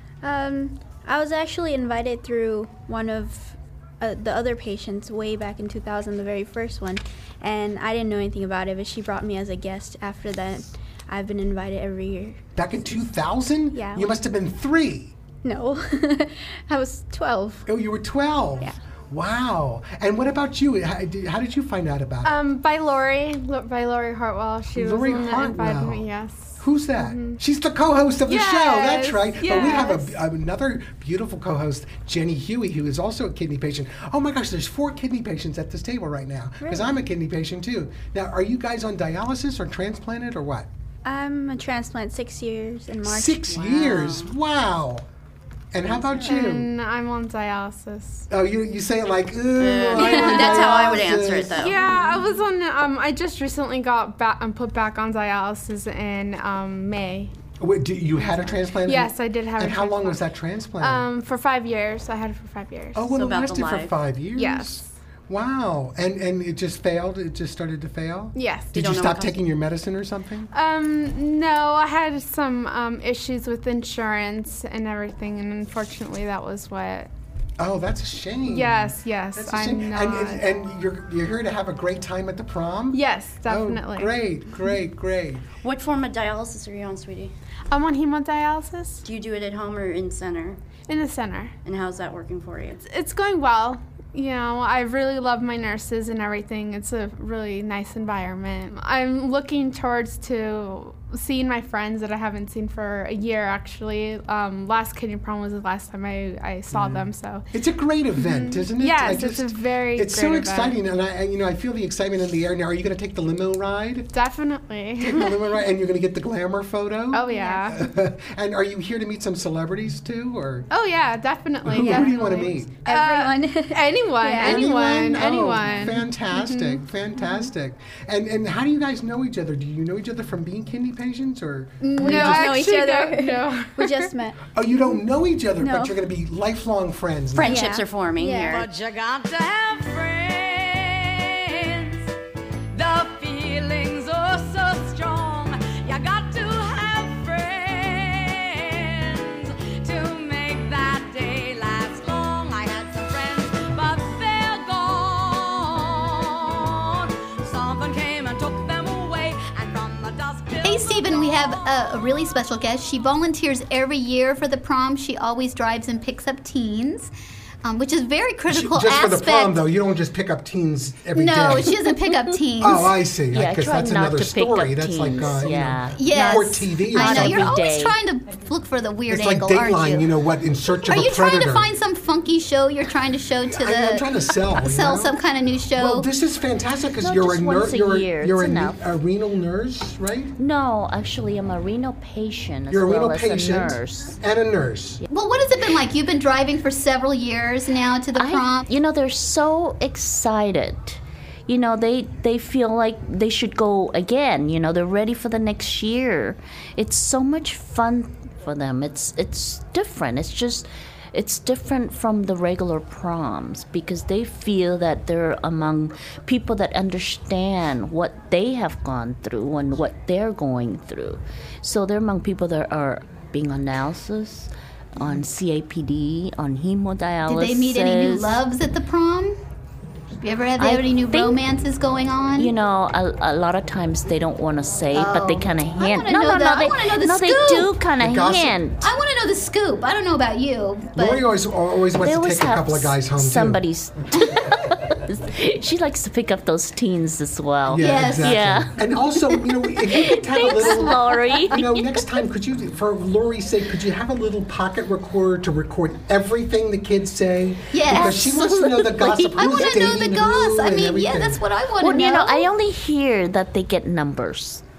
Um, I was actually invited through one of uh, the other patients way back in 2000, the very first one, and I didn't know anything about it, but she brought me as a guest. After that, I've been invited every year. Back in 2000? Yeah. You must have been three. No, I was 12. Oh, you were 12? Yeah. Wow. And what about you? How did how did you find out about it? Um, by Lori, Lo- by Lori Hartwell. She Lori was the one that invited Hartwell. me. Yes. Mm-hmm. Who's that? She's the co-host of the show. That's Yes, right. But we have a, another beautiful co-host, Jenny Huey, who is also a kidney patient. Oh my gosh, there's four kidney patients at this table right now because Really? I'm a kidney patient too. Now, are you guys on dialysis or transplanted or what? I'm a transplant six years in March. Six years. Wow. And how about you? And I'm on dialysis. Oh, you you say it like, ooh. Yeah. I'm on That's how I would dialysis." answer it, though. Yeah, I was on. Um, I just recently got back and put back on dialysis in um, May. Wait, do you had a transplant? Yes, I did have. And a how long was that transplant? Um, for five years. I had it for five years. oh, well, it lasted for five years. Yes. Wow. And and it just failed. It just started to fail. Yes. Did you stop taking your medicine or something? Um, no, I had some um, issues with insurance and everything, and unfortunately, that was what. Oh, that's a shame. Yes, yes, That's a shame. I'm not. And, and, and you're, you're here to have a great time at the prom? yes, Oh, definitely. great, great, great. What form of dialysis are you on, sweetie? I'm on hemodialysis. Do you do it at home or in center? In the center. And how's that working for you? It's going well. you know, I really love my nurses and everything. It's a really nice environment. I'm looking towards to seeing my friends that I haven't seen for a year, actually. Um, last kidney prom was the last time I, I saw them, so. It's a great event, isn't it? I Mm-hmm. Yes, just- it's a very It's great so event. exciting, and I, and, you know, I feel the excitement in the air. Now, are you going to take the limo ride? Definitely. Take the limo ride, and you're going to get the glamour photo. Oh, yeah. and are you here to meet some celebrities too, or? Oh, yeah, definitely. Who do you want definitely. to meet? Uh, Everyone. anyone, anyone, Mm-hmm. anyone. Oh, fantastic, fantastic. And and how do you guys know each other? Do you know each other from being kidney patients, or? Mm. We or you just just- know each other. we just met. Oh, you don't know each other, No. but you're going to be lifelong friends. now. Friendships are forming here. But you got to have friends. The feelings are so strong. You got to have friends to make that day last long. I had some friends, but they're gone. Something came and took them away, and from the dusk till Hey, Stephen, we have a, a really special guest. She volunteers every year for the prom. She always drives and picks up teens, um, which is very critical Just for aspect. the prom, though, you don't just pick up teens every day. no, she doesn't pick up teens. Oh, I see. Yeah, I guess try that's not another to pick story. up That's like, teens, uh, yeah. you know, Yes. or TV or I know. something. You're always trying to look for the weird It's like angle, Dateline, aren't you? you? know what? In search of Are a you predator. trying to find some funky show you're trying to show to I- the I'm trying to sell, you sell know? some kind of new show? Well, this is fantastic because No, you're just a nurse. once a you're year, you're it's a, enough. a renal nurse, right? No, actually, I'm a renal patient as You're a well renal as patient a nurse. and a nurse. Well, what has it been like? You've been driving for several years now to the prom. You know, they're so excited. You know, they they feel like they should go again. You know, they're ready for the next year. It's so much fun for them. It's it's different. It's just it's different from the regular proms because they feel that they're among people that understand what they have gone through and what they're going through. So they're among people that are being on analysis, on CAPD, on Did hemodialysis. they meet any new loves at the prom? You ever have I any new think- romances going on? You know, a, a lot of times they don't want to say, but they Oh. kind of I hint. want to No, know no, the, no, they, I want to know the no, scoop. they do kind of hint. I want to know the scoop. I don't know about you, but Lori always always wants to They always take a have couple of guys home too. Somebody's. she likes to pick up those teens as well. Yeah, exactly. Yeah. And also, you know, if you could have a Thanks, little, Lori. you know, next time, could you, for Lori's sake, could you have a little pocket recorder to record everything the kids say? Yeah, because she wants to know the gossip. absolutely. I who's wanna know the dating who gossip. I and mean, yeah, everything. that's what I want Well, to know. you know, I only hear that they get numbers.